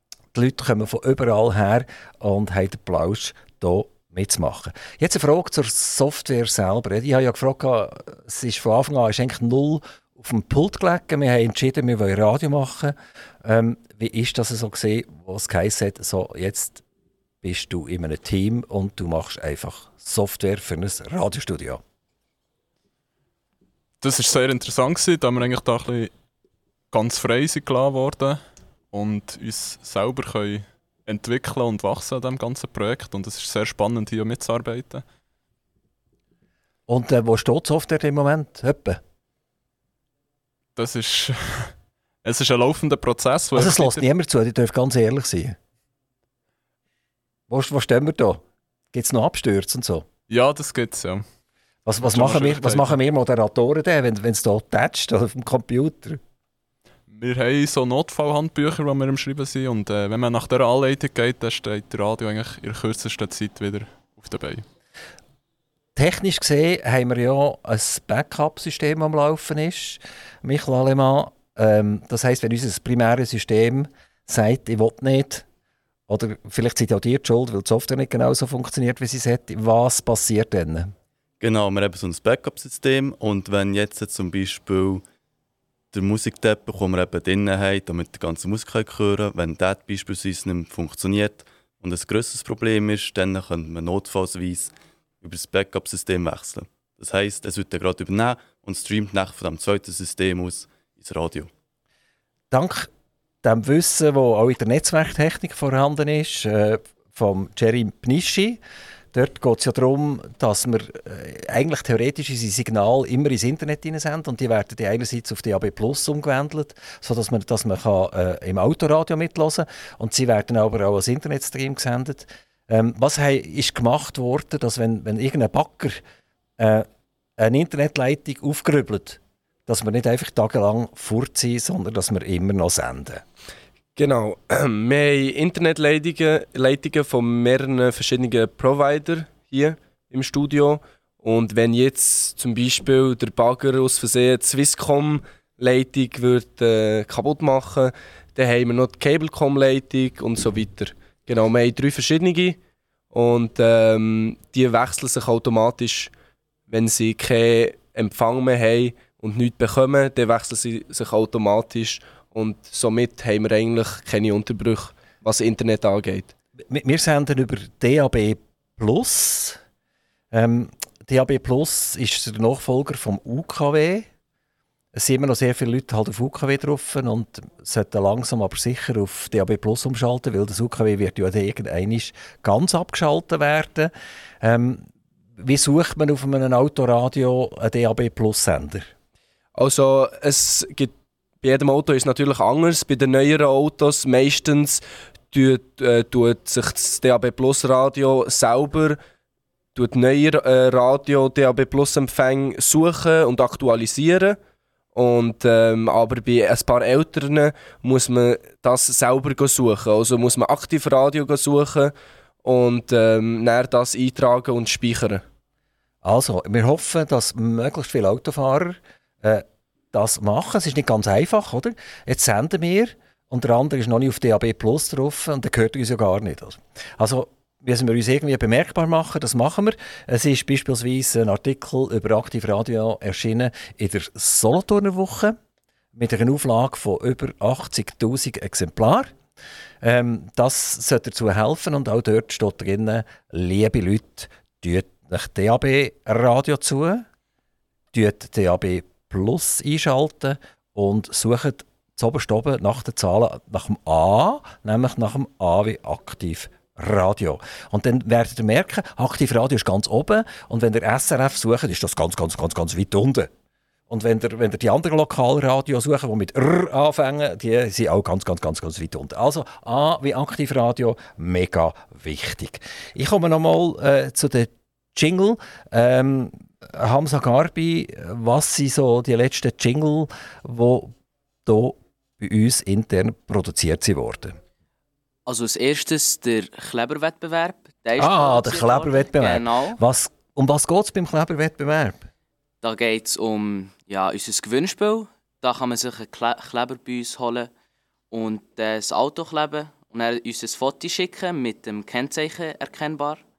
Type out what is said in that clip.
Die Leute kommen von überall her und haben den Plausch hier mitzumachen. Jetzt eine Frage zur Software selber. Ich habe ja gefragt, es ist von Anfang an ist eigentlich null auf dem Pult gelegen. Wir haben entschieden, wir wollen Radio machen. Ähm, wie ist das so gesehen, was geheißen hat, so jetzt bist du in einem Team und du machst einfach Software für ein Radiostudio? Das war sehr interessant, da wir eigentlich da ein bisschen ganz frei sind gelassen worden und uns selber können entwickeln und wachsen an diesem ganzen Projekt. Und es ist sehr spannend, hier mitzuarbeiten. Und äh, wo steht Software im Moment? Etwa? Das ist, es ist ein laufender Prozess. Also es lässt niemand zu, ich darf ganz ehrlich sein. Wo, wo stehen wir da? Gibt es noch Abstürze und so? Ja, das gibt es, ja. Was, was, machen wir, was machen wir Moderatoren denn, wenn es da tätscht auf dem Computer? Wir haben so Notfallhandbücher, die wir am Schreiben sind. Und äh, wenn man nach der Anleitung geht, dann steht der Radio eigentlich in kürzesten Zeit wieder auf der Beine. Technisch gesehen haben wir ja ein Backup-System am Laufen ist, Michael Alemann. Ähm, das heisst, wenn unser primäres System sagt, ich will nicht, oder vielleicht seid ihr auch die Schuld, weil die Software nicht genau so funktioniert, wie sie sollte, was passiert dann? Genau, wir haben so ein Backup-System und wenn jetzt zum Beispiel der Musikteppich, den wir eben drinnen haben, damit die ganze Musik hören kann, wenn der beispielsweise nicht funktioniert und ein grösseres Problem ist, dann könnte man notfallsweise über das Backup-System wechseln. Das heisst, es wird dann gerade übernehmen und streamt nach von dem zweiten System aus ins Radio. Dank dem Wissen, das auch in der Netzwerktechnik vorhanden ist, äh, von Jerry Pnischi. Dort geht es ja darum, dass wir äh, eigentlich theoretisch unsere Signal immer ins Internet hineinsenden und die werden die einerseits auf DAB Plus umgewandelt, sodass man, dass äh, im Autoradio kann und sie werden aber auch als Internetstream gesendet. Ähm, was hei, ist gemacht worden, dass wenn, wenn irgendein Backer äh, eine Internetleitung aufgerübelt, dass wir nicht einfach tagelang vorziehen, sondern dass wir immer noch senden? Genau. Wir haben Internetleitungen Leitungen von mehreren verschiedenen Providern hier im Studio. Und wenn jetzt zum Beispiel der Bagger aus Versehen die Swisscom-Leitung äh, kaputt machen dann haben wir noch die Cablecom-Leitung und so weiter. Genau, wir haben drei verschiedene und ähm, die wechseln sich automatisch, wenn sie keinen Empfang mehr haben und nichts bekommen, dann wechseln sie sich automatisch und somit haben wir eigentlich keine Unterbrüche, was Internet angeht. Wir senden über DAB Plus. Ähm, DAB Plus ist der Nachfolger vom UKW. Es sind immer noch sehr viele Leute halt auf UKW drauf und sollten langsam aber sicher auf DAB Plus umschalten, weil das UKW wird ja irgendwann ganz abgeschaltet werden. Ähm, wie sucht man auf einem Autoradio einen DAB Plus Sender? Also es gibt bei jedem Auto ist es natürlich anders. Bei den neueren Autos meistens tut, äh, tut sich das DAB Plus Radio selber tut neue äh, Radio DAB Plus Empfänge suchen und aktualisieren. Und, ähm, aber bei ein paar Älteren muss man das selber suchen. Also muss man aktiv Radio suchen und ähm, dann das eintragen und speichern. Also, wir hoffen, dass möglichst viele Autofahrer äh, das machen. Es ist nicht ganz einfach, oder? Jetzt senden wir und der andere ist noch nicht auf DAB Plus drauf und der gehört uns ja gar nicht. Also müssen wir uns irgendwie bemerkbar machen, das machen wir. Es ist beispielsweise ein Artikel über Aktivradio erschienen in der Solothurner Woche mit einer Auflage von über 80'000 Exemplaren. Ähm, das sollte dazu helfen und auch dort steht drin, liebe Leute, tut euch DAB Radio zu, tut DAB Plus einschalten und sucht zuoberst oben nach den Zahlen nach dem A, nämlich nach dem A wie aktiv Radio. Und dann werdet ihr merken, aktiv Radio ist ganz oben und wenn ihr SRF sucht, ist das ganz, ganz, ganz, ganz weit unten. Und wenn ihr, wenn ihr die anderen Lokalradio suchen, die mit R anfangen, die sind auch ganz, ganz, ganz, ganz weit unten. Also A wie Aktivradio, mega wichtig. Ich komme nochmal äh, zu den Jingle. Ähm, Hamza Garbi, was sind so die letzten Jingle, die hier bei uns intern produziert wurden? Also als erstes der Kleberwettbewerb. Der ah, der Kleberwettbewerb. Genau. Was, um was geht es beim Kleberwettbewerb? Da geht es um ja, unser Gewinnspiel. Da kann man sich einen Kle Kleber bei uns holen und das Auto kleben und dann uns ein Foto schicken mit dem Kennzeichen erkennbar.